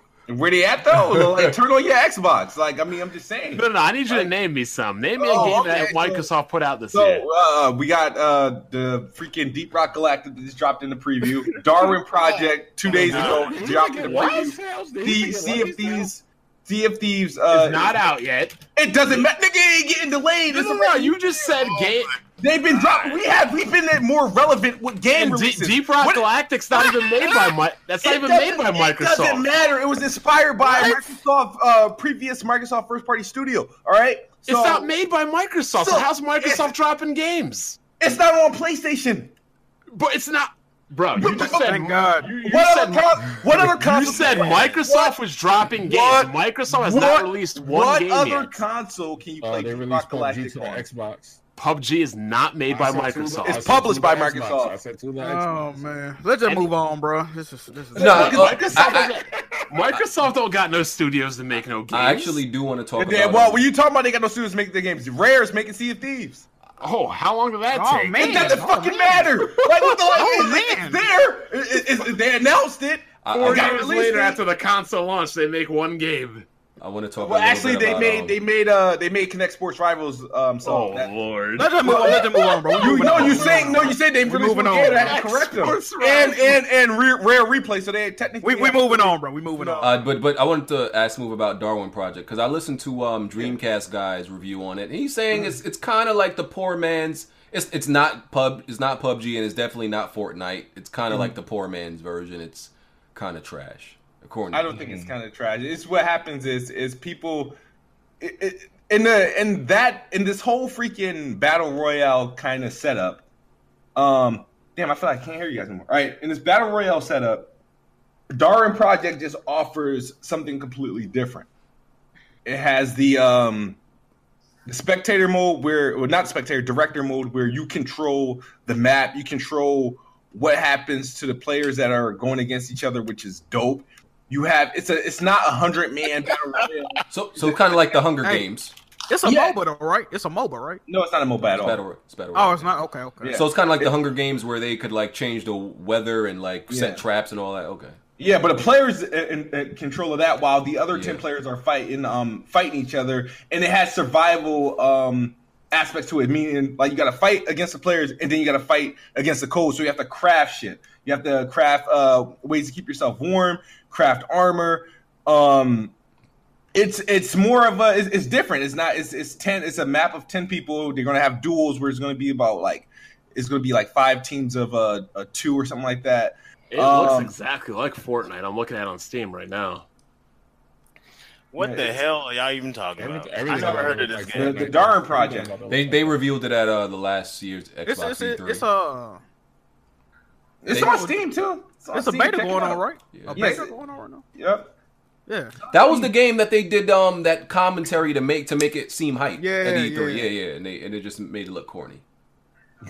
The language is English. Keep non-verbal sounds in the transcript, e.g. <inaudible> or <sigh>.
Where they at though? like, turn on your Xbox. Like, I mean, I'm just saying. No, no, I need you to name me some. Name me a Oh, game okay, that so- Microsoft put out this year. So uh, we got uh, the freaking Deep Rock Galactic that just dropped in the preview. Darwin Project two days ago Did he dropped in get the Lucky preview. Sales? Did he The get Sea Lucky of Sales? Thieves, Sea of Thieves. Uh, it's not out yet. It doesn't matter. Nigga it ain't getting delayed. No, It's no, no, already- you just said game. They've been dropping. We have. We've been at more relevant with game And Deep, releases. Deep Rock What- Galactic's not even made by Mi- That's not It even made doesn't- by It doesn't Microsoft. matter. It was inspired by What? Microsoft uh, previous Microsoft first party studio. All right, It's not made by So- Microsoft. So how's Microsoft dropping games? It's not on PlayStation. But it's not, bro. You just said Thank God. you, you what, said other con- what other you console? said Microsoft was dropping games. What? Microsoft has What- not released one what game other yet. console can you Uh, play they Deep released Rock PUBG Galactic to the on? Xbox. PUBG is not made by I said to the- Microsoft. I said It's published to by the Xbox. Microsoft. I said to the Oh Xbox. man. Let's just move on, bro. This is this is No, uh, Microsoft- I, Microsoft don't got no studios to make no games. I- I actually do want to talk Yeah, about. well, when you talking about they got no students making their games, Rare's making Sea of Thieves. oh, how long did that Oh, take? man. It doesn't oh, fucking man. matter. Like what <laughs> the Oh, like, it's- man. it's there. It- it- it's- they announced it. I- Four I- got Years released later, it. after the console launch, they make one game. I want to talk. Well, a little actually, bit they about, made um, they made uh they made Connect Sports Rivals um Oh song. That- lord. Let's just move on. Let's just move on, bro. you Moving know on. you saying no, you said they We're released moving one on. on. I had to correct them. And and and re- rare replay, so they technically We we moving on, bro. We moving on. Uh, but but I wanted to ask move about Darwin Project because I listened to um, Dreamcast guy's review on it. And he's Mm. saying it's it's kind of like the poor man's. It's it's not pub. It's not PUBG, and it's definitely not Fortnite. It's kind Mm. of like the poor man's version. It's kind of trash. According, I don't to think it's kind of tragic. It's what happens is is people it, it, in the in that in this whole freaking battle royale kind of setup. Um, damn, I feel like I can't hear you guys anymore. All right, in this battle royale setup, Darwin Project just offers something completely different. It has the um the spectator mode where well not spectator director mode where you control the map, you control what happens to the players that are going against each other, which is dope. You have it's a it's not a hundred man battle royale. so so kind of like the Hunger Hey. Games. It's a yeah. MOBA, though, right? It's a MOBA, right? No, it's not a mobile at It's all. better. It's better. Oh, it's not. Okay, okay. Yeah. So it's kind of like the Hunger Games where they could like change the weather and like Yeah. set traps and all that. Okay. Yeah, but the players in, in, in control of that, while the other ten Yeah. players are fighting, um, fighting each other, and it has survival um aspects to it. Meaning, like you got to fight against the players, and then you got to fight against the cold. So you have to craft shit. You have to craft uh ways to keep yourself warm, craft armor. Um, it's it's more of a it's, it's different. It's not it's it's ten. It's a map of ten people. They're gonna have duels where it's gonna be about like it's gonna be like five teams of uh, uh two or something like that. It Um, looks exactly like Fortnite. I'm looking at it on Steam right now. What Yeah, the it's- hell are y'all even talking about? I everything never heard of this about game. Fortnite. The- the Darn Project. They they revealed it at uh, the last year's Xbox E It's it's E3. a, it's a It's They- on Steam too. on it's a Steam. beta Check it going out. on, right? Yeah. A Yes. beta going on right now. Yep. Yeah. That was the game that they did um that commentary to make to make it seem hype. Yeah, at E3. yeah. yeah, yeah, and they and it just made it look corny.